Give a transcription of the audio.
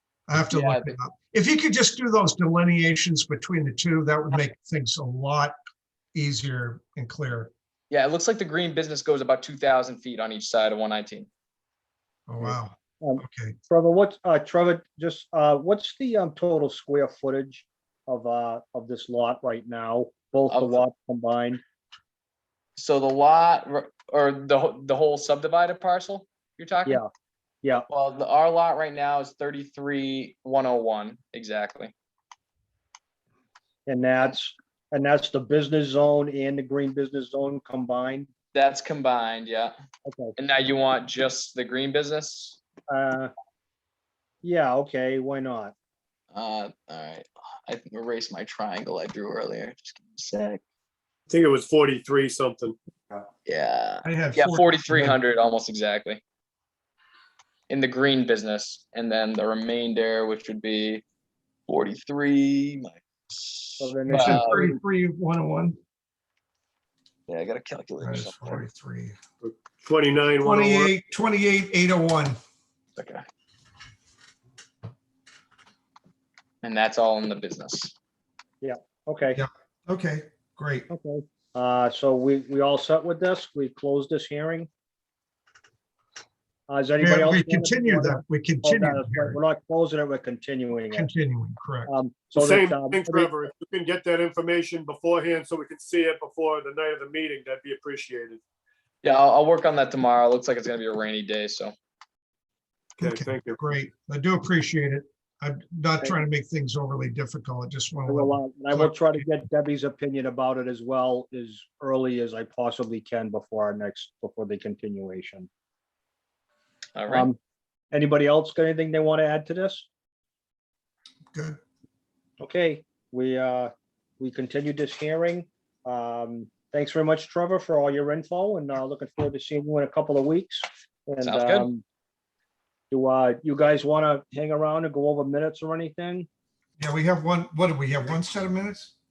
I have to Yeah, look it up. If you could just do those delineations between the two, that would make things a lot easier and clearer. Yeah, it looks like the green business goes about two thousand feet on each side of one nineteen. Oh, wow. Um, Okay, Trevor, what, uh, Trevor, just, uh, what's the, um, total square footage of, uh, of this lot right now? Both the Of- lots combined? So the lot r- or the wh- the whole subdivided parcel you're talking? Yeah, yeah. Well, the our lot right now is thirty-three one oh one, exactly. And that's, and that's the business zone and the green business zone combined? That's combined, yeah. Okay, And now you want just the green business? uh, yeah, okay, why not? Uh, all right, I erased my triangle I drew earlier. Just give me a sec. I think it was forty-three something. Yeah, I had. yeah, forty-three hundred, almost exactly. In the green business, and then the remainder, which would be forty-three. my- then You it's said Uh, Thirty-three, one oh one, Yeah, I got a calculator minus somewhere. forty-three. Twenty-nine, one oh one. Twenty-eight, twenty-eight, eight oh one. Okay. And that's all in the business. Okay, Yeah. Okay, great. okay. Uh, so we, we all set with this? We close this hearing? Uh, is anybody Yeah, else? We continue that, we Oh, continue, no, the We're hearing. not closing it, we're continuing it. continuing, correct. Um, so Same that, um, thing, Trevor. If you can get that information beforehand so we can see it before the night of the meeting, that'd be appreciated. Yeah, I'll, I'll work on that tomorrow. Looks like it's gonna be a rainy day, so. Okay, Okay, thank you. great. I do appreciate it. I'm not Thank trying to make things overly difficult. I just want I to. will, uh, and I will try to get Debbie's opinion about it as well as early as I possibly can before our next, before the continuation. All right, Um, anybody else got anything they want to add to this? Good. Okay, we, uh, we continued this hearing. Um, thanks very much, Trevor, for all your info and, uh, looking forward to seeing you in a couple of weeks. And, Sounds good. um, do, uh, you guys want to hang around and go over minutes or anything? Yeah, we have one, what do we have? One set of minutes?